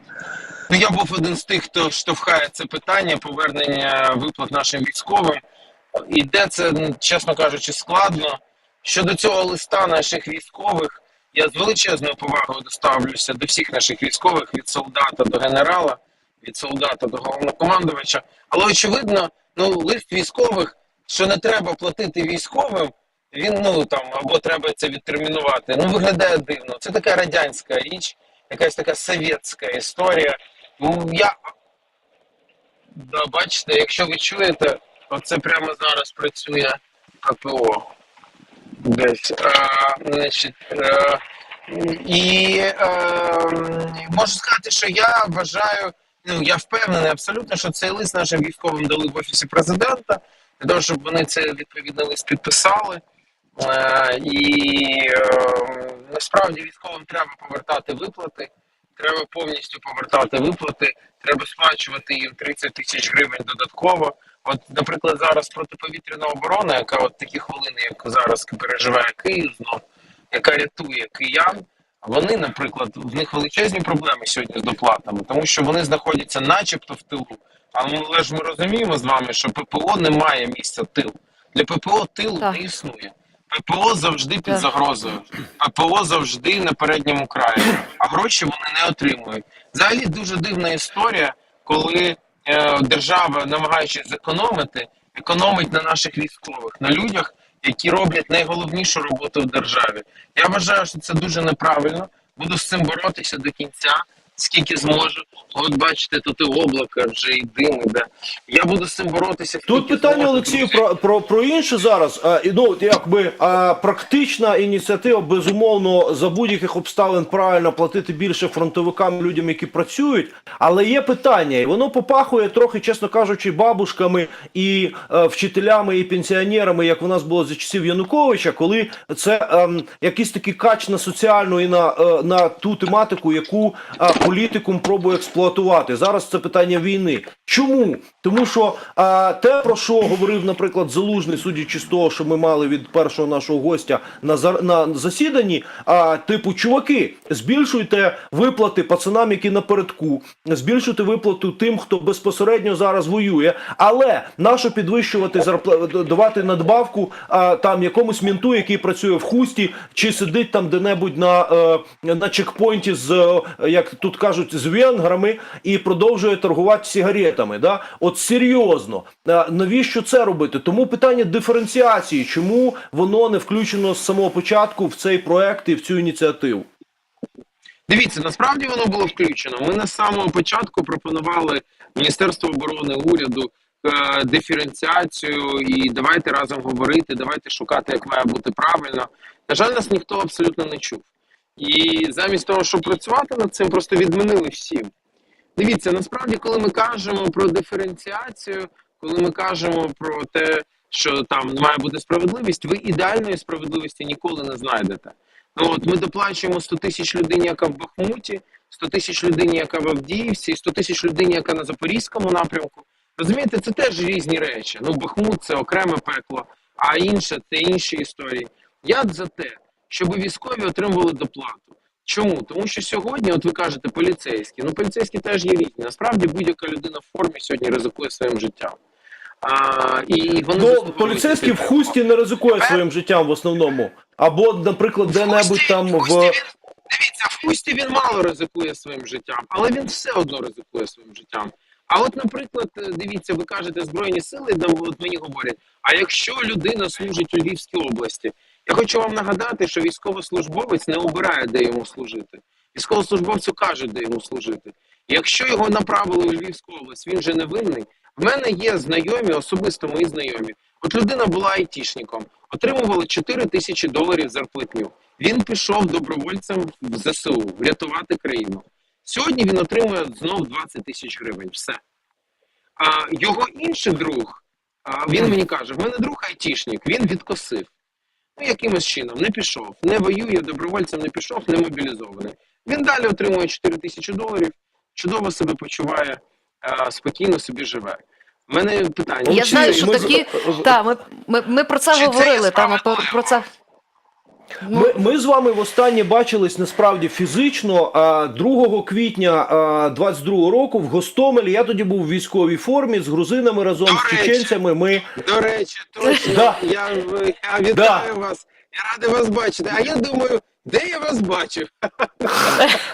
Ну, я був один з тих, хто штовхає це питання повернення виплат нашим військовим. Іде це, ну, чесно кажучи, складно. Щодо цього листа наших військових, я з величезною повагою доставлюся до всіх наших військових від солдата до генерала, від солдата до головнокомандувача. Але очевидно, ну лист військових, що не треба платити військовим, він ну там або треба це відтермінувати. Ну виглядає дивно. Це така радянська річ, якась така совєтська історія. Ну, я да, бачите, якщо ви чуєте, оце прямо зараз працює ППО. Десь. А, значить, е, і е, можу сказати, що я вважаю, ну я впевнений абсолютно, що цей лист нашим військовим дали в офісі президента, для того, щоб вони цей відповідний лист підписали. Е, і е, насправді військовим треба повертати виплати. Треба повністю повертати виплати, треба сплачувати їм 30 тисяч гривень додатково. От, наприклад, зараз протиповітряна оборона, яка от такі хвилини, як зараз переживає Київ знов, яка рятує киян. Вони, наприклад, в них величезні проблеми сьогодні з доплатами, тому що вони знаходяться, начебто, в тилу. Але ж ми розуміємо з вами, що ППО не має місця тил. Для ППО тилу Так. не існує. ППО завжди під загрозою. ППО завжди на передньому краї, а гроші вони не отримують. Взагалі дуже дивна історія, коли е, держава, намагаючись зекономити, економить на наших військових, на людях, які роблять найголовнішу роботу в державі. Я вважаю, що це дуже неправильно. Буду з цим боротися до кінця, скільки зможу. От бачите, тут і облака вже і дим іде. Я буду з цим боротися. Тут питання зможу, Олексію про, про, про інше зараз. А, і, ну, якби а, практична ініціатива, безумовно, за будь-яких обставин правильно платити більше фронтовикам, людям, які працюють. Але є питання, і воно попахує трохи, чесно кажучи, бабушками і е, вчителями і пенсіонерами, як у нас було за часів Януковича, коли це ем, якийсь такий кач на соціальну і на, е, на ту тематику, яку е, політикум пробує експлуатувати. Зараз це питання війни. Чому? Тому що а, те, про що говорив, наприклад, Залужний, судячи з того, що ми мали від першого нашого гостя на на засіданні, а типу, чуваки, збільшуйте виплати пацанам, які напередку, збільшуйте виплату тим, хто безпосередньо зараз воює. Але нащо підвищувати зарпла- давати надбавку а, там якомусь мінту, який працює в хусті, чи сидить там де-небудь на, е, на чекпоінті з е, як тут кажуть, з венграми і продовжує торгувати сигаретами. Да? От серйозно, навіщо це робити? Тому питання диференціації, чому воно не включено з самого початку в цей проект і в цю ініціативу? Дивіться, насправді воно було включено. Ми на самого початку пропонували Міністерству оборони уряду е, диференціацію і давайте разом говорити, давайте шукати, як має бути правильно. На жаль, нас ніхто абсолютно не чув. І замість того, щоб працювати над цим, просто відмінили всім. Дивіться, насправді, коли ми кажемо про диференціацію, коли ми кажемо про те, що там має бути справедливість, ви ідеальної справедливості ніколи не знайдете. Ну от ми доплачуємо 100 тисяч людині, яка в Бахмуті, 100 тисяч людині, яка в Авдіївці, і 100 тисяч людині, яка на Запорізькому напрямку. Розумієте, це теж різні речі. Ну, Бахмут це окреме пекло, а інше це інші історії. Я за те, щоб військові отримували доплату. Чому? Тому що сьогодні, от ви кажете, поліцейські. Ну, поліцейські теж є різні. Насправді будь-яка людина в формі сьогодні ризикує своїм життям. А, і вони Ну, поліцейський в хусті не ризикує своїм життям в основному. Або, наприклад, де-небудь там в. Хусті дивіться, в Хусті він мало ризикує своїм життям, але він все одно ризикує своїм життям. А от, наприклад, е, дивіться, ви кажете Збройні сили, де от мені говорять, а якщо людина служить у Львівській області, я хочу вам нагадати, що військовослужбовець не обирає, де йому служити. Військовослужбовцю кажуть, де йому служити. Якщо його направили у Львівську область, він же не винний, В мене є знайомі, особисто мої знайомі. От людина була айтішником, отримувала 4 тисячі доларів зарплатню. Він пішов добровольцем в ЗСУ врятувати країну. Сьогодні він отримує знов 20 тисяч гривень. Все. А його інший друг, він мені каже: в мене друг айтішник, він відкосив. Ну, якимось чином не пішов, не воює, добровольцем не пішов, не мобілізований. Він далі отримує 4 тисячі доларів, чудово себе почуває, спокійно собі живе. У мене питання. Я Олексій, знаю, що такі. та ми, ми, ми про це Чи говорили. Там про це. Ми, ми з вами востаннє бачились насправді фізично а, 2 квітня а, 22 року в Гостомелі. Я тоді був в військовій формі з грузинами разом До з речі. чеченцями. Ми До речі, точно, Да. я, я вітаю вас. Я радий вас бачити. А я думаю, де я вас бачив?